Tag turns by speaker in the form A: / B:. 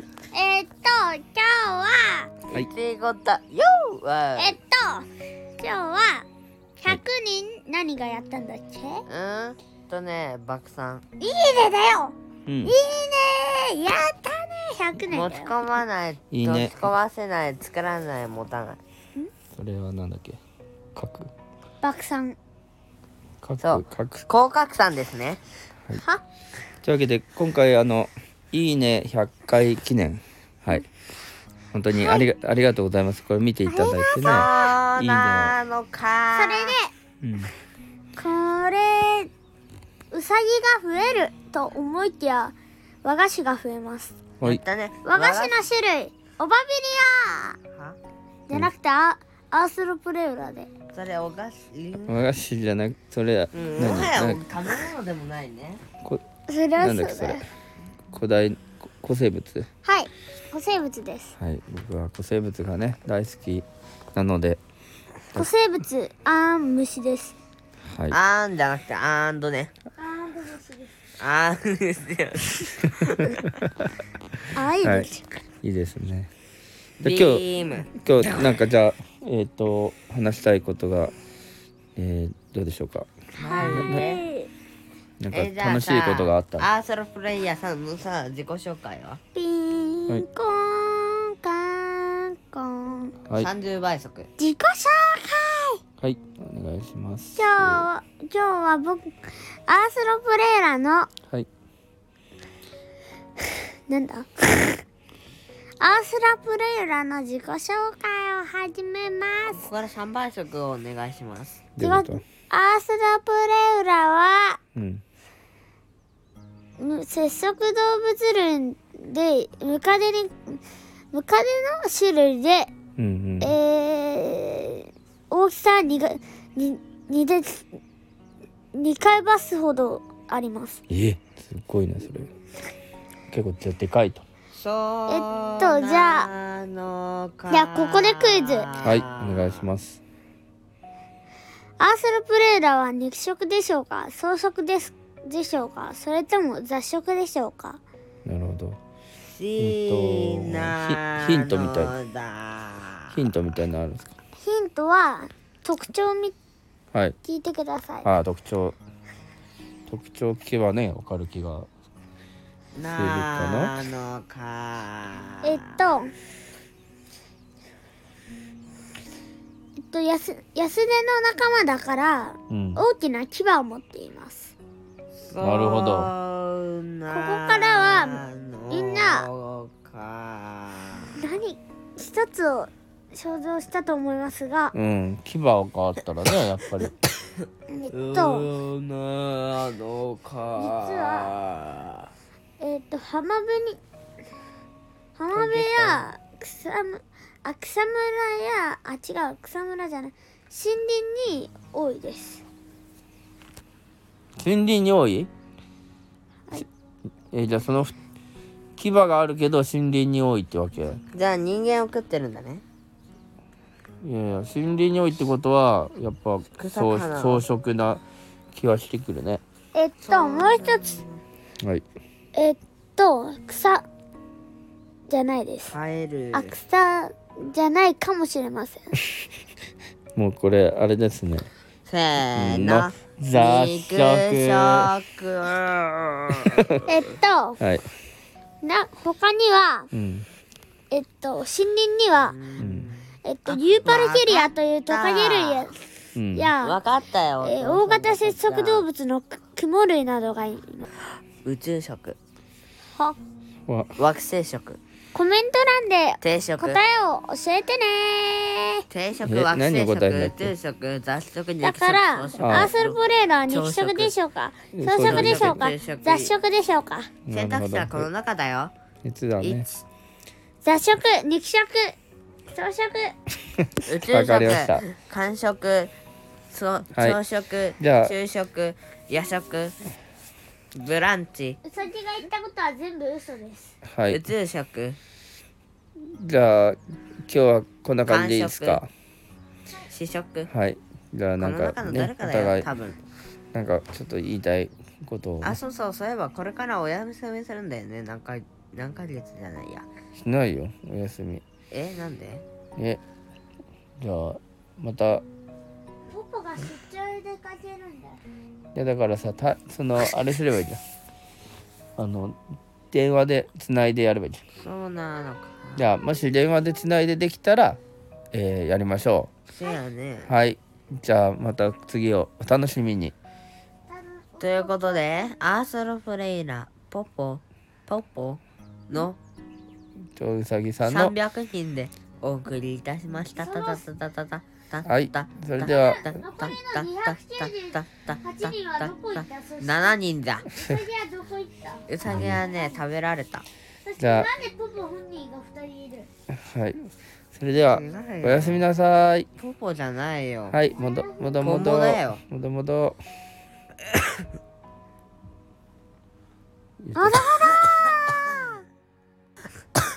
A: えーっと、今日は、
B: よっていうことよーわ
A: えっと、今日は、100人何がやったんだっけいいね
B: うーんとね、バクさん
A: だよ
C: うん
A: いいねやったね !100 年
B: 持
A: だ
B: ち
A: よ。
B: 込まない、
C: いいね
B: 持ち込ませない、作らない、持たない
C: それはなんだっけ角
A: 爆散。
B: そ
C: 角
B: う
C: 角
B: 広角さんですね
A: は
C: というわけで今回あの「いいね100回記念」はい本当にありが、ありがとうございますこれ見ていただいてね
B: そう
C: いいね
B: なのか
A: それで、
C: うん
A: これ、うさぎが増えると思いきや、和菓子が増えます。
C: は
B: や
C: い
B: ったね
A: 和菓子の種類、オバビリ
B: は
A: アじゃなくて、アアースロプレウラで。
B: それお菓子
C: 和菓子じゃなくそれ、
B: うん、も
C: 何
B: はや
C: な
B: 食
C: んか
B: べ物でもないね
C: こ
A: それは
C: な
A: そうんだ
C: だ
A: よ
C: っけそれ古代こ古生物
A: はい、古生物です。
C: はい僕は古生物がね大好きなので
A: 古生物あーん虫です
C: はい
B: あーんじゃなくてあーんとね
A: あーん虫です
B: あーんですよ
A: あーいい
C: は
A: で
C: い
A: す、
C: いいですねで
B: ビ
C: 今日
B: ーム
C: 今日なんかじゃあえっ、と話したいことが、えー、どうでしょうか
B: はい
A: はい
C: なんか
B: えじゃあ
C: 楽しいことがあったら
B: さアーサルプレイヤーさんのさ自己紹介は、
A: ピーンコーンカーンコーン
C: はい
B: 30倍速
A: 自己紹介
C: はいお願いします
A: 今日
C: は
A: は今日は僕アースロプレイラの
C: い
A: なん だアースロプレイラの自己紹介を始めます
B: ここから3倍速をお願いします
C: どういうこと
A: アースロプレイラは
C: うん
A: む節足動物類でムカデにムカデの種類で
C: うんうん
A: えー大きさにがににで2回バスほどあります。
C: えすごいねそれ結構じゃあでかいと
B: そう
A: えっとじゃ
B: あのか
A: じゃあここでクイズ
C: はいお願いします
A: アースルプレーラは肉食でしょうか草食ですでしょうかそれとも雑食でしょうか
C: なるほど
B: すヒ
C: ヒヒントみたいなヒントみたいなのあるんですか
A: ヒントは特徴をみ
C: はい
A: 聞いてください。
C: ああ特徴特徴聞けばねわかる気が
B: なのか
A: えっと、えっと、ヤスヤスデの仲間だから
C: うん
A: 大きな牙を持っています。
B: と
C: なるほ
B: こ
C: ど
A: こからはみんな何一つを想像したと思いますが、
C: うん牙があったらねやっぱり
A: えっと、
B: となのかは
A: えっと浜辺に浜辺や草むあ草むらやあ違う草むらじゃない森林に多いです。
C: 森林に多い、
A: はい
C: えーじゃあそのふ牙があるけど森林に多いってわけいやい
B: じゃあ人間を食ってるんだね
C: や森林に多いってことはやっぱ
B: 草
C: 草
B: かな
C: 草食な気はしてくるね
A: えっともう一つ
C: はい
A: えっと草じゃないです。
B: カエル
A: あ草じゃないかもしれ ません。
C: もうこれあれですね
B: せーの
C: の雑食
B: 肉 食
A: えっと
C: はい
A: な他には
C: うん
A: えっと森林には
C: うん
A: えっと、ユーパルキリアというトカゲ類や
C: うん
A: や、
B: わかったよ、
A: えー大型節足
B: 物
A: 動物のククモ類などがいる
B: 宇宙食
A: は
C: わ
B: 惑星食
A: コメント欄で
B: 定食
A: 答えを教えてね
B: 定食
C: え
B: 惑星
C: 何を答えるんだ
B: 食
C: っけ
B: 宇宙食雑食肉食
A: だからア
B: 草食
A: ースルボレーラは肉
B: 朝
A: 食
B: 食
A: でしょうか
C: うん
A: 草食でしょうか
B: 朝食
A: 雑食でしょうか
B: 選択肢はこの中だよ
C: 熱だね
B: 一
A: 雑食肉食草食
B: 宇宙
C: わ
B: 食
C: かりました
B: 間食そう
C: はい
B: 朝食、
C: じゃあ
B: 昼食夜食ブランチ、
A: ウサギが言ったことは全部嘘です
C: は
B: 宇
C: い
B: 宙食
C: じゃあ今日はこんな感じでいいですか
B: 試食
C: はいじゃあ
B: こ
C: な
B: の
C: ん
B: 中
C: か
B: の
C: ね
B: 誰
C: お
B: かだよ、
C: 互い
B: 多分
C: なんかちょっと言いたいことを
B: あ、そうそう、そういえばこれからお休みするんだよね。何回、何ヶ月じゃないや。
C: しないよお休み
B: え、なんで
C: えじゃあまたい
A: ポポが出張で出かけるんだよ
C: やだからさたそのあれすればいいじゃんあの電話でつないでやればいいじゃ
B: そうなのか。
C: んじゃあもし電話でつないでできたら、えーやりましょ
B: せやね。
C: うはいじゃあまた次をお楽しみに
A: 多分
B: ということで、アーソロフレイラ、ポポ、ポポの
C: ちょうさぎさんの
B: 300人でお送りいたしました。たたたたたたたた
C: はいそれでは
B: たたたたたた
A: 8人はどこ行ったそして
B: 7人だ。
A: それではどこ行った
B: うさぎはね、食べられた。
A: そして
C: じゃ
A: な
C: あ
A: んでポポ本人が2人いる
C: はいそれでは
B: お
C: おやすみなさい
B: ポポじゃないよ。
C: はいもどもども
B: ボンボ
C: ど
B: だよ
C: もどもど